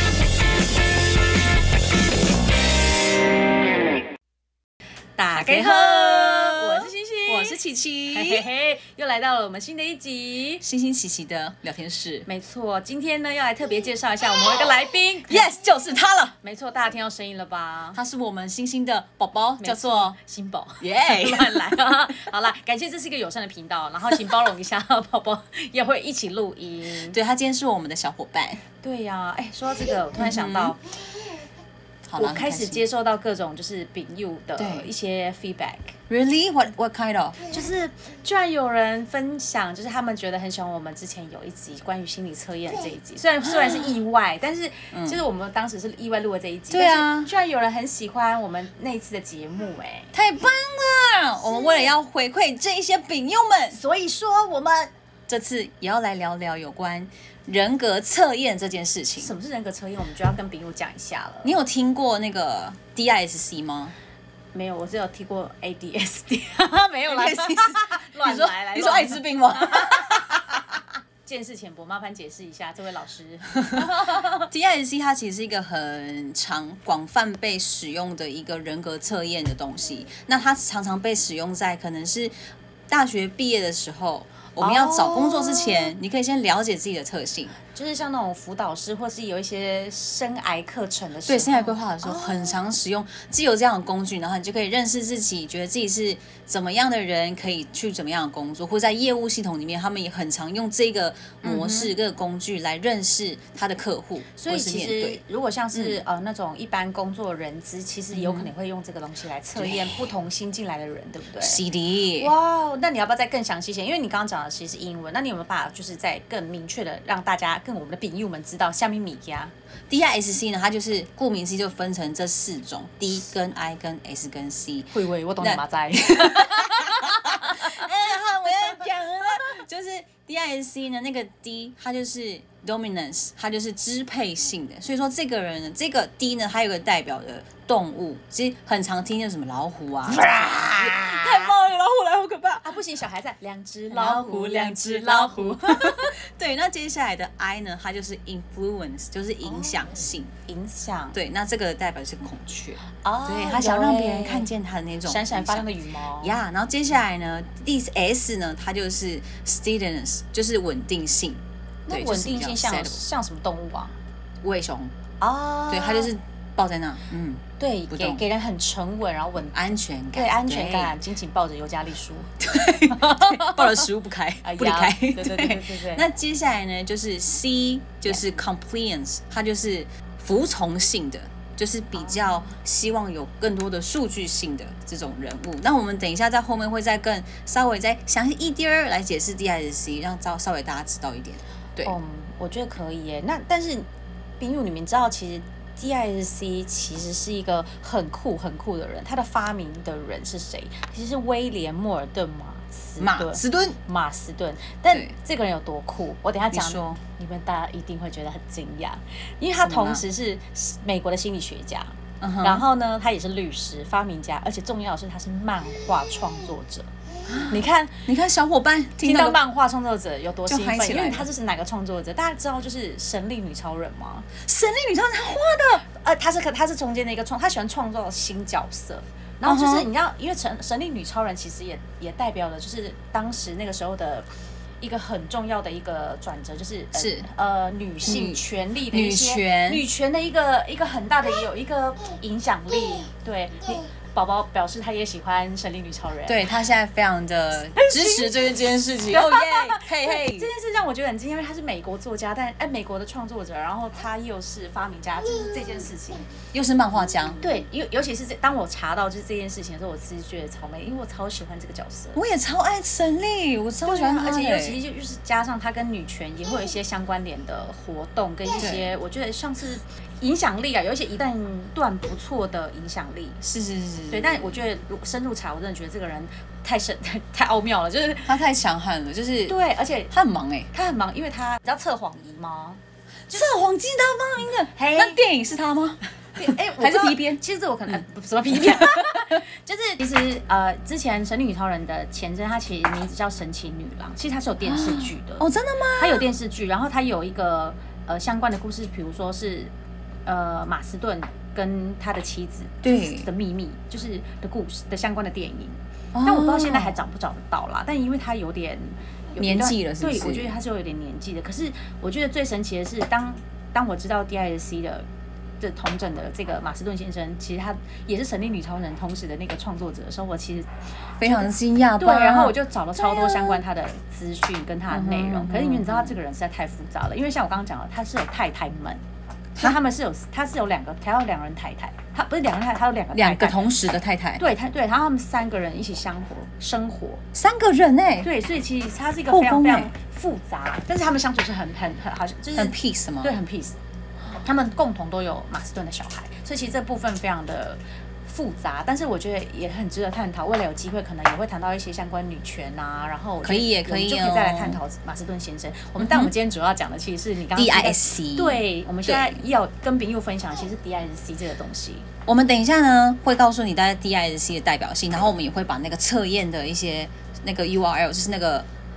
打给后，我是星星星，我是琪琪，嘿嘿嘿，又来到了我们新的一集。星星琪琪的聊天室。没错，今天呢要来特别介绍一下我们有一个来宾。 Yes，就是他了，没错，大家听到声音了吧？他是我们星星的宝宝，没叫错做新宝。耶。 乱来啊！好啦，感谢这是一个友善的频道，然后请包容一下，宝宝也会一起录音。对他今天是我们的小伙伴。嗯对呀、哎、说到这个，我啊突然想到，好了，我开很开始心接受到各种就是丙友的对一些 feedback， Really? What what kind of? 就是居然有人分享，就是他们觉得很喜欢我们之前有一集关于心理测验的这一集，虽然虽然是意 外，但是就是我们当时是意外录了这一集，对啊但是居然有人很喜欢我们那一次的节目、哎，太棒了！我们为了要回馈这一些饼友们，所以说我们这次也要来聊聊有关人格测验这件事情。什么是人格测验，我们就要跟丙友讲一下了。你有听过那个 DISC 吗？没有，我只有提过 ADSD，没 有啦 ADSD， 乱你说 来来。你说乱艾滋病吗？见识浅薄，麻烦解释一下，这位老师。 DISC 它其实是一个很常广泛被使用的一个人格测验的东西，那它常常被使用在可能是大学毕业的时候，我们要找工作之前你可以先了解自己的特性。 就是像那种辅导师，或是有一些生癌课程的时候，对生涯规划的时候，很常使用哦既有这样的工具，然后你就可以认识自己，觉得自己是怎么样的人，可以去怎么样的工作，或在业务系统里面，他们也很常用这个模式、这个工具来认识他的客户，所以或是其面对嗯实。如果像是、呃那种一般工作人资，其实有可能会用这个东西来测验不同新进来的人，对不对？ CD 哇哦，那你要不要再更详细一些？因为你刚刚讲的其实是英文，那你有没有办法就是再更明确的让大家跟我们的笔友们知道下面米家 DISC 呢，它就是顾名思义就分成这四种 D 跟 I 跟 S 跟 C。会会，我懂你你妈妈在。哎，好，我要讲了，就是 DISC 呢，那个 D 它就是 dominance，它就是支配性的，所以说这个人呢，这个 D 呢，它有个代表的动物，其实很常听见什么老虎啊， 太棒了，老虎来好可怕。啊，不行，小孩在，两只老老虎，虎，两两只只老老虎虎。。对，那接下来的 I 呢，它就是 influence，就是影响性。影响，对，那这个代表是孔雀，哦欸对，它想让别人看见它的那种闪闪影发响亮的羽毛。呀然后接下来呢，第 S 呢，它就是 steadiness，就是稳定性。那对稳定性像就是比较 settle 像什么动物啊？无尾熊，啊对，它就是抱在那，嗯，对不给动给人很沉稳，然后稳安全感，对安全感，紧紧抱着尤加利树，对， 抱了食物不开哎，呀不离 开，对对对对对对那接下来呢，就是 C，就是 compliance，它就是服从性的。就是比较希望有更多的数据性的这种人物，那我们等一下在后面会再更稍微再详细一点儿来解释 DISC，让稍稍微大家知道一点。对，嗯，我觉得可以耶。那但是，冰玉，你们知道其实 DISC 其实是一个很酷很酷的人，他的发明的人是谁？其实是威廉莫尔顿马斯马顿。斯顿，马斯顿，但对这个人有多酷？我等一下你说讲，你们大家一定会觉得很惊讶，因为他怎么了同时是美国的心理学家，嗯哼然后呢，他也是律师、发明家，而且重要的是他是漫画创作者。你看，你看小伙伴啊听听到到漫画创作者有多兴就嗨奋，起因来为了他这是哪个创作者？大家知道就是《神力女超人》吗？神力女超人她画呃，他是可他是中间的一个创，他喜欢创造新角色。然后嗯就是你知道，因为神神力女超人其实也也代表了，就是当时那个时候的一个很重要的一个转折，就是呃是呃女性女权利的女一些权女权的一个一个很大的有一个影响力。对，你宝宝表示他也喜欢神力女超人。对他现在非常 的支持这件事情。哦耶，嘿嘿这，件事让我觉得很惊讶，因为他是美国作家，但哎、美国的创作者，然后他又是发明家，就是这件事情。又是漫画家。对，尤尤其是这当我查到就是这件事情的时候，我其实觉得超美，因为我超喜欢这个角色。我也超爱神力，我超喜欢欸对啊她的，而且尤其就就是加上它跟女权也会有一些相关联的活动，跟一些我觉得像是影响力啊，有一些一旦段不错的影响力。是是是是，对，但我觉得如深入查，我真的觉得这个人太深 太太奥妙了，就是他太强悍了，就是对，而且他很忙哎。他很忙，因为他你知道测谎仪吗？测谎机是他发明的，嘿那电影是他吗？哎，我还是知道皮嗯鞭其实我可能、呃什么皮 鞭， 就是其实呃，之前《神力女超人》的前身，它其实名字叫《神奇女郎》，其实它是有电视剧的，哦，真的吗？它有电视剧，然后它有一个呃相关的故事，比如说是呃马斯顿跟他的妻子对就是的秘密，就是的故事的相关的电影。但哦我不知哦道现在还找不找得到啦。但因为他有点有年纪了是不是对，我觉得他是有点年纪的。可是我觉得最神奇的是，当当我知道 DISC 的这同整的这个马斯顿先生，其实他也是《神力女超人》同时的那个创作者的时候，我其实非常惊讶吧。对，啊然后我就找了超多相关他的资讯跟他的内容。嗯哼可是因为你知道他这个人实在太复杂了，因为像我刚刚讲的，他是有太太们，所以他们是有他是有两个，他有两人太太，他不是两个太太，他有两个两太个太同时的太太，对，他对，然后他们三个人一起相活生活，三个人哎、对，所以其实它是一个后非常宫非常欸复杂，但是他们相处是很很很好像就是很 peace 吗？对，很 peace，他们共同都有马斯顿的小孩，所以其实这部分非常的复杂，但是我觉得也很值得探讨。未来有机会可能也会谈到一些相关女权啊，然后我觉可得以耶我可们以就可以再来哦嗯探讨马斯顿先生。我们但我们今天主要讲的其实是你刚刚提到 DISC 对，我们现 E 对在要跟朋友分享，其实 DISC E 这个东西。我们等一下呢会告诉你大家 DISC 的代表性，然后我们也会把那个测验的一些那个 URL，就是那个